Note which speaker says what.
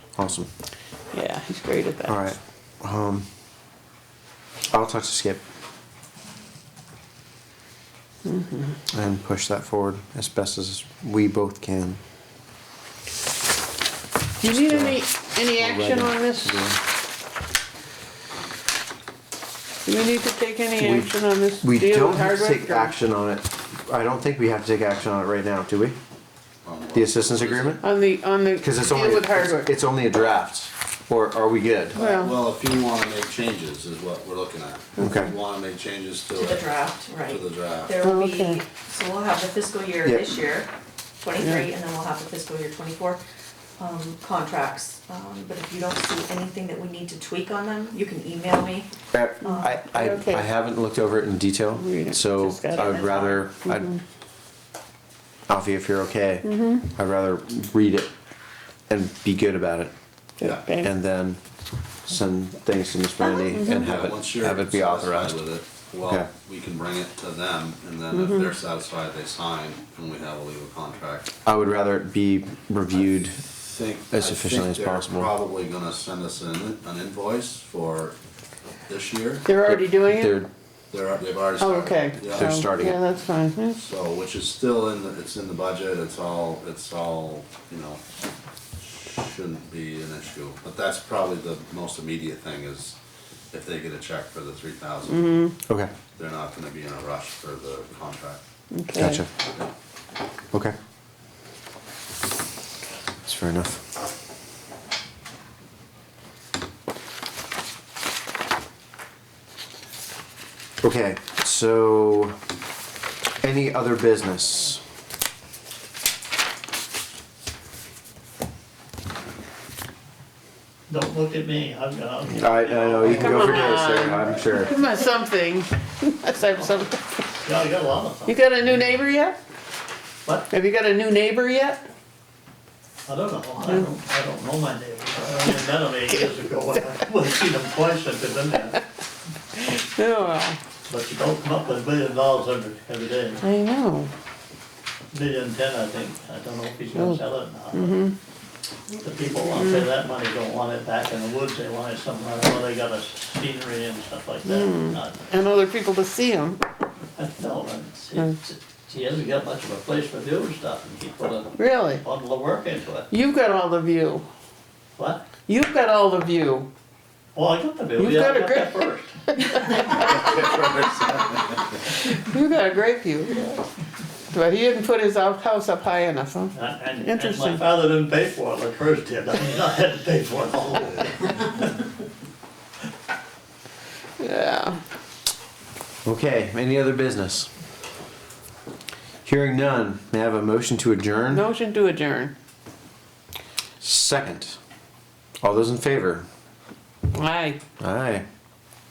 Speaker 1: Awesome.
Speaker 2: yeah, he's great at that.
Speaker 1: All right. Um, I'll talk to Skip
Speaker 2: Mm-hmm.
Speaker 1: and push that forward as best as we both can.
Speaker 2: Do you need any,
Speaker 1: uh,
Speaker 2: any action
Speaker 1: Alrighty.
Speaker 2: on this?
Speaker 1: Yeah.
Speaker 2: Do we need to take any
Speaker 1: We-
Speaker 2: action on this
Speaker 1: We
Speaker 2: deal
Speaker 1: don't
Speaker 2: with
Speaker 1: have to
Speaker 2: Hardwick?
Speaker 1: take
Speaker 2: or-
Speaker 1: action on it. I don't think we have to take action on it right now, do we? The assistance agreement?
Speaker 2: On the, on the
Speaker 1: Because it's
Speaker 2: deal
Speaker 1: only
Speaker 2: with
Speaker 1: it's,
Speaker 2: Hardwick?
Speaker 1: it's only a draft. Or are we good?
Speaker 2: Well-
Speaker 3: Well, if you wanna make changes is what we're looking at.
Speaker 1: Okay.
Speaker 3: If you wanna make changes to
Speaker 4: To the
Speaker 3: it,
Speaker 4: draft,
Speaker 3: to
Speaker 4: right.
Speaker 3: the draft.
Speaker 4: There will
Speaker 2: Okay.
Speaker 4: be, so we'll have the fiscal year
Speaker 1: Yeah.
Speaker 4: this year, twenty-three, and then we'll have the fiscal year twenty-four, um, contracts. Um, but if you don't see anything that we need to tweak on them, you can email me.
Speaker 1: I, I,
Speaker 2: Oh, Okay.
Speaker 1: I haven't looked over it in detail,
Speaker 2: Read it.
Speaker 1: so
Speaker 2: Just got
Speaker 1: I
Speaker 2: it. Mm-hmm.
Speaker 1: would rather, I'd, Alfie, if you're okay,
Speaker 2: Mm-hmm.
Speaker 1: I'd rather read it and be good about it,
Speaker 3: Yeah.
Speaker 2: Okay. Uh-huh, mm-hmm.
Speaker 1: and then send things to Miss Brandy and have
Speaker 3: Yeah, once
Speaker 1: it,
Speaker 3: you're
Speaker 1: have it be
Speaker 3: satisfied
Speaker 1: authorized.
Speaker 3: with it,
Speaker 1: Okay.
Speaker 3: Well, we can bring it to them, and then
Speaker 2: Mm-hmm.
Speaker 3: if they're satisfied, they sign, and we have a legal contract.
Speaker 1: I would rather it be reviewed,
Speaker 3: Think, I
Speaker 1: As efficiently
Speaker 3: think
Speaker 1: as
Speaker 3: they're
Speaker 1: possible.
Speaker 3: probably gonna send us an, an invoice for this year.
Speaker 2: They're already doing it?
Speaker 1: they're,
Speaker 3: They're, they've already
Speaker 2: Oh,
Speaker 3: started.
Speaker 2: okay.
Speaker 3: Yeah.
Speaker 1: They're
Speaker 2: So,
Speaker 1: starting it.
Speaker 2: Yeah, that's fine. Yeah.
Speaker 3: So, which is still in the, it's in the budget, it's all, it's all, you know, shouldn't be an issue. But that's probably the most immediate thing is if they get a check for the three thousand,
Speaker 1: okay,
Speaker 3: they're not gonna be in a rush for the contract.
Speaker 2: Okay.
Speaker 1: gotcha, okay. That's fair enough. Okay, so, any other business?
Speaker 5: Don't look at me, I've got.
Speaker 1: I, I know, you can go for days, sir,
Speaker 2: Come
Speaker 1: I'm sure.
Speaker 2: Give him something. Let's have some,
Speaker 5: Yeah, I got a lot of
Speaker 2: you
Speaker 5: them.
Speaker 2: got a new neighbor yet?
Speaker 5: What?
Speaker 2: Have you got a new neighbor yet?
Speaker 5: I don't know, I don't, I don't know my neighbors. I only met them eight years ago. I would've seen them twice if they'd been there.
Speaker 2: No, I
Speaker 5: But you don't come up with a million dollars every, every day.
Speaker 2: know.
Speaker 5: Million ten, I think. I don't know if he's gonna sell it or not. The people who want to pay that money don't want it back in the woods. They want it somewhere where they got a scenery and stuff like that. Not-
Speaker 2: And other people to see him.
Speaker 5: I know, and it's- he hasn't got much of a place for doing stuff and he put a
Speaker 2: Really?
Speaker 5: bundle of work into it.
Speaker 2: You've got all the view.
Speaker 5: What?
Speaker 2: You've got all the view.
Speaker 5: Well, I got the bill,
Speaker 2: You've
Speaker 5: yeah,
Speaker 2: got a
Speaker 5: I got that first.
Speaker 2: You got a great view. But he didn't put his out- house up high enough, huh?
Speaker 5: And, and
Speaker 2: Interesting.
Speaker 5: my father didn't pay for it, the first did, I mean, I had to pay for it all.
Speaker 2: Yeah.
Speaker 1: Okay, any other business? Hearing none, may I have a motion to adjourn?
Speaker 2: Motion to adjourn.
Speaker 1: Second. All those in favor?
Speaker 2: Aye.
Speaker 1: Aye.